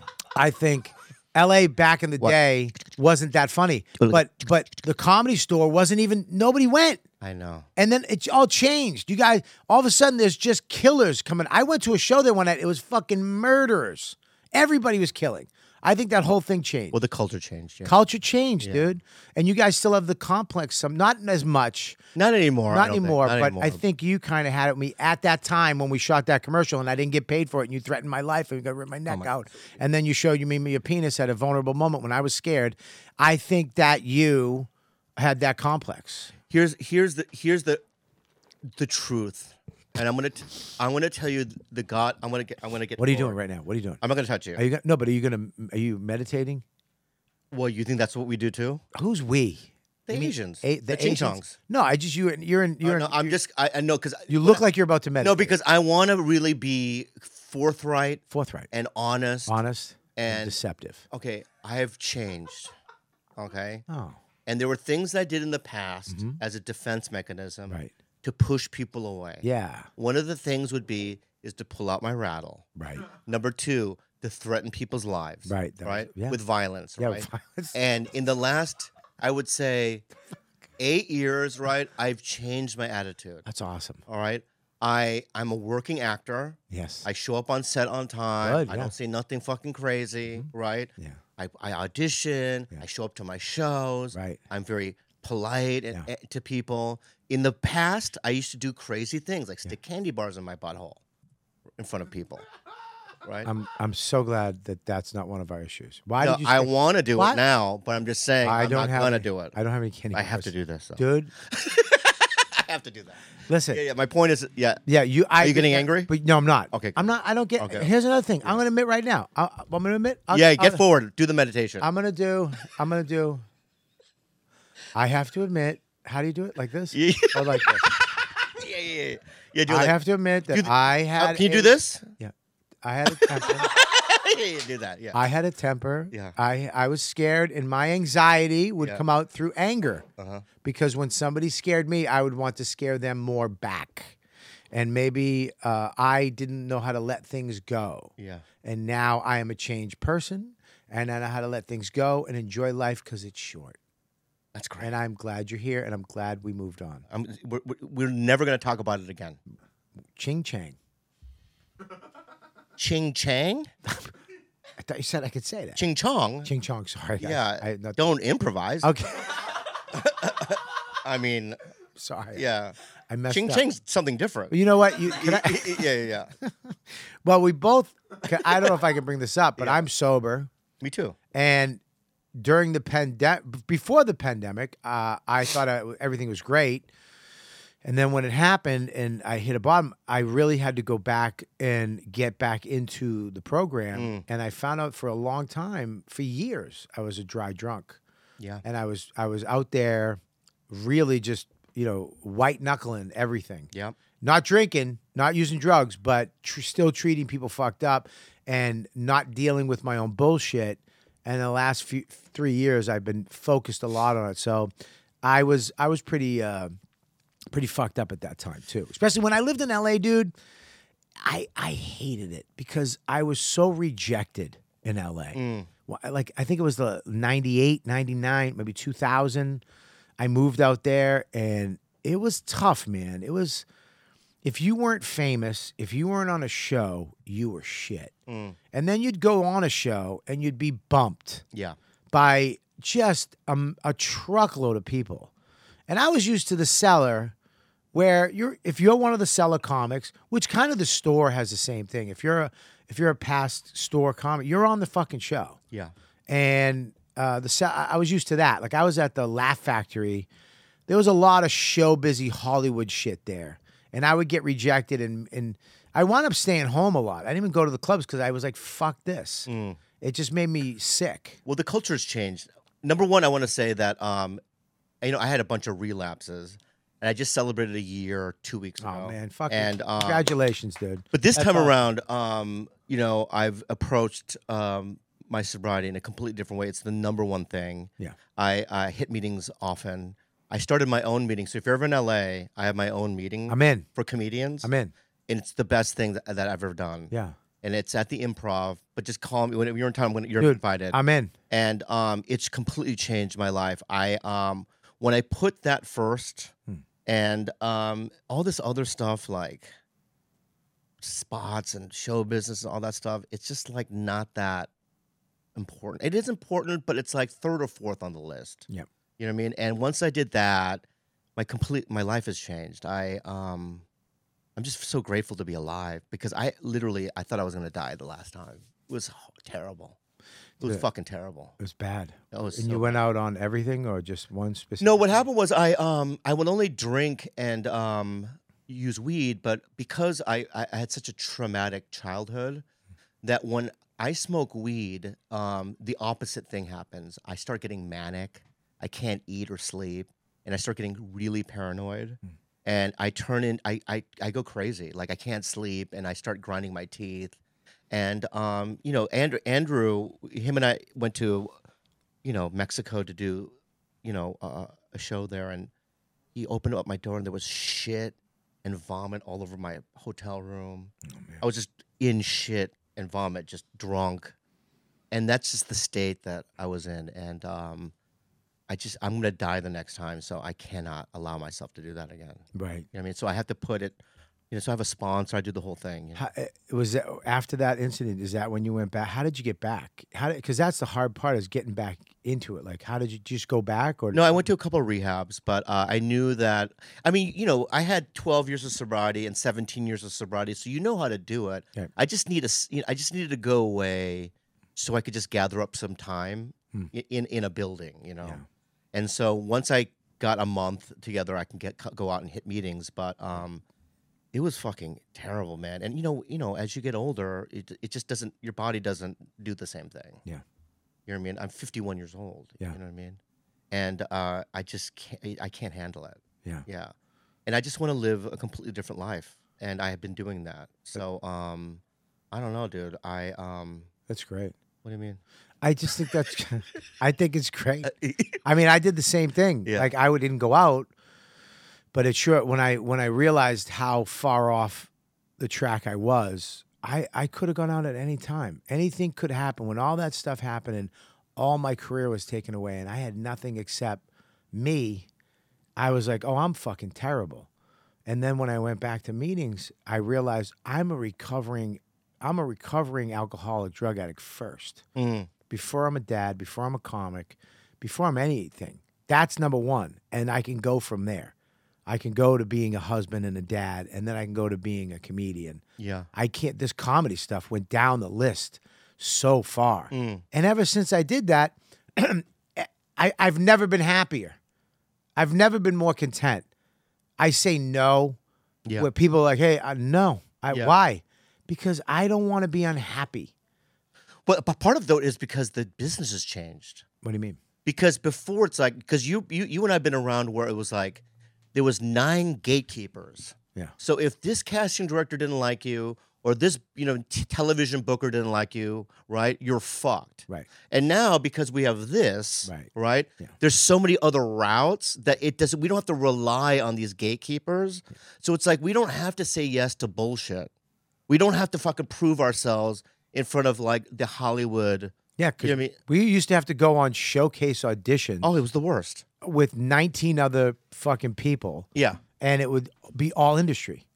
I think LA back in the day wasn't that funny, but but the comedy store wasn't even nobody went. I know. And then it all changed. You guys, all of a sudden, there's just killers coming. I went to a show there one night. It was fucking murderers. Everybody was killing. I think that whole thing changed. Well, the culture changed. Yeah. Culture changed, dude. And you guys still have the complex. Some not as much, not anymore. I not don't think. anymore. Not but I anymore. think you kind of had it with me at that time when we shot that commercial, and I didn't get paid for it, and you threatened my life, and you got rip Oh my neck out, and then you showed you me me your penis at a vulnerable moment when I was scared. I think that you had that complex. here's here's the here's the the truth, and I'm gonna t- I'm gonna tell you the God. I'm gonna get I'm gonna get. What are you forward. doing right now? What are you doing? I'm not gonna touch you. Are you gonna, no? But are you gonna? Are you meditating? well, you think that's what we do too? Who's we? The Asians, A- the, Asians? Ching-chongs. No, I just you. You're in. You're. Oh, in, no, I'm just I, I know because you look like you're about to meditate. no because I want to really be forthright forthright, and honest. honest, and, and- deceptive. Okay, I have changed. Okay, Oh, and there were things that I did in the past as a defense mechanism Mm-hmm. right. to push people away. Yeah. One of the things would be is to pull out my rattle. Right. Number two, to threaten people's lives. Right, that was- right. yeah. With violence. Yeah. right. And in the last, I would say, eight years. Right. I've changed my attitude. That's awesome. All right. I I'm a working actor. Yes. I show up on set on time. Good, I yeah. Mm-hmm. don't say nothing fucking crazy. Right. yeah. I, I audition. I show up to my shows. Right. I'm very polite and, and to people. In the past, I used to do crazy things like stick candy bars in my butthole in front of people. Right. I'm. I'm so glad that that's not one of our issues. Um, Why No, did you? I stick- want to do What? it now, but I'm just saying I I am don't not have. gonna any- do it. I don't have any candy. I have to bars. do this, so. dude. I have to do that. Listen. Yeah, yeah. My point is, yeah. Yeah, you. I, you think getting that- angry? But no, I'm not. Okay, I'm good. not. I don't get. Okay. Here's another thing. I'm gonna admit right now. I, I'm gonna admit. I'll- yeah. Get I'll- forward. Do the meditation. I'm gonna do. I'm gonna do. I have to admit. How do you do it? Like this? Yeah. Or like this? yeah, yeah, yeah. Yeah. Do I like- have to admit that do the- I Uh, had. can you do a- this? Yeah. I had a temper. Yeah, yeah, do that. Yeah. I had a temper. Yeah. I I was scared, and my anxiety would Yeah. Uh-huh. come out through anger. Because when somebody scared me, I would want to scare them more back, and maybe uh, I didn't know how to let things go. Yeah. And now I am a changed person, and I know how to let things go and enjoy life because it's short. That's great. And I'm glad you're here, and I'm glad we moved on. I'm, Um, we're, we're- we're never going to talk about it again. Ching Chang. Ching Chang? I thought you said I could say that. Ching Chong? Ching Chong. Sorry. I- yeah. I, not, don't improvise. okay. I mean, Sorry. yeah. I messed Ching up. Chang's something different. You know what? You, can I, yeah, yeah, yeah. Well, we both. I don't know if I can bring this up, but I'm sober, Me too. and during the pandemic, before the pandemic, uh, I thought I, everything was great, and then when it happened and I hit a bottom, I really had to go back and get back into the program, and I found out for a long time, for years, I was a dry drunk, Yeah. and I was I was out there, really just you know white knuckling everything, Yeah. not drinking, not using drugs, but tr- still treating people fucked up and not dealing with my own bullshit. And the last few three years, I've been focused a lot on it. So I was I was pretty uh, pretty fucked up at that time too. Especially when I lived in LA, dude. I I hated it because I was so rejected in LA. Wh- Like I think it was the 98, 99, maybe 2000. I moved out there and it was tough, man. It was if you weren't famous, if you weren't on a show, you were shit. And then you'd go on a show and you'd be bumped Yeah. by just um, a truckload of people. And I was used to the seller where you're if you're one of the seller comics, which kind of the store has the same thing. If you're a if you're a past store comic, you're on the fucking show. Yeah. And uh, the se- I I was used to that. Like I was at the Laugh Factory. There was a lot of show busy Hollywood shit there, and I would get rejected. And and I wound up staying home a lot. I didn't even go to the clubs because I was like, "Fuck this." It just made me sick. Well, the culture's changed. Number one, I want to say that um, you know, I had a bunch of relapses, and I just celebrated a year two weeks ago. Oh man, fucking and um, congratulations, dude. But this time around, um, you know, I've approached um, my sobriety in a completely different way. It's the number one thing. Yeah. I, I hit meetings often. I started my own meeting. So if you're ever in LA, I have my own meeting. I'm in. For comedians. I'm in. And it's the best thing that, that I've ever done. Yeah. And it's at the improv, but just call me when you're in town, when you're Dude, invited I'm in. and um, it's completely changed my life. I um, when I put that first, and um, all this other stuff like spots and show business and all that stuff, it's just like not that important. It is important, but it's like third or fourth on the list. Yep. You know what I mean? And once I did that, my complete my life has changed. I um. I'm just so grateful to be alive because I literally I thought I was gonna die the last time. It was h- terrible. It was Yeah. fucking terrible. It was bad. That was and so you went out on everything or just one specific? No, what happened was I um I would only drink and um use weed, but because I I I had such a traumatic childhood that when I smoke weed, um the opposite thing happens. I start getting manic. I can't eat or sleep, and I start getting really paranoid. And I turn in I, I I go crazy. Like I can't sleep and I start grinding my teeth. And um, you know, Andrew Andrew, him and I went to you know Mexico to do you know uh, a show there, and he opened up my door and there was shit and vomit all over my hotel room. I was just in shit and vomit, just drunk, and that's just the state that I was in. And um, I just I'm gonna die the next time, so I cannot allow myself to do that again. Right. You know what I mean? So I have to put it. You know, so I have a sponsor. I do the whole thing. you know? How, eh, was that, after that incident? Is that when you went back? How did you get back? How? Because that's the hard part is getting back into it. Like, how did you just go back or No, I went to a couple of rehabs, but uh, I knew that. I mean, you know, I had 12 years of sobriety and 17 years of sobriety, so you know how to do it. Right. I just need a, s- you know, I just needed to go away so I could just gather up some time Hmm. i- in in a building, you know. And so once I got a month together, I can get co- go out and hit meetings, but um, it was fucking terrible, man. And you know, you know, as you get older, it it just doesn't your body doesn't do the same thing. Yeah. You know what I mean? I'm 51 years old. Yeah. You know what I mean? And uh, I just can't. I can't handle it. Yeah. Yeah. And I just want to live a completely different life, and I have been doing that. So, um, I don't know, dude. I um, That's great. what do you mean? I just think that's. I think it's great. Uh, I mean, I did the same thing. Yeah. Like I would didn't go out, but it sure when I when I realized how far off the track I was, I I could have gone out at any time. Anything could happen when all that stuff happened and all my career was taken away and I had nothing except me. I was like, "Oh, I'm fucking terrible." And then when I went back to meetings, I realized I'm a recovering I'm a recovering alcoholic drug addict first before I'm a dad, before I'm a comic, before I'm anything. That's number one. And I can go from there. I can go to being a husband and a dad, and then I can go to being a comedian. Yeah. I can't, this comedy stuff went down the list so far. Mm. And ever since I did that, I, I've never been happier. I've never been more content. I say no Yeah. where people are like, hey, uh, no. I, Yeah. Why? Because I don't want to be unhappy. But, but part of though is because the business has changed. What do you mean? because before it's like because you you you and I've been around where it was like there was nine gatekeepers. Yeah. So if this casting director didn't like you, or this you know t- television booker didn't like you, right? You're fucked. Right. And now because we have this, Right. Yeah. There's so many other routes that it doesn't. We don't have to rely on these gatekeepers. So it's like we don't have to say yes to bullshit. We don't have to fucking prove ourselves in front of like the Hollywood. Yeah, 'cause You know what I mean? we used to have to go on showcase auditions Oh, it was the worst. with 19 other fucking people, Yeah. and it would be all industry.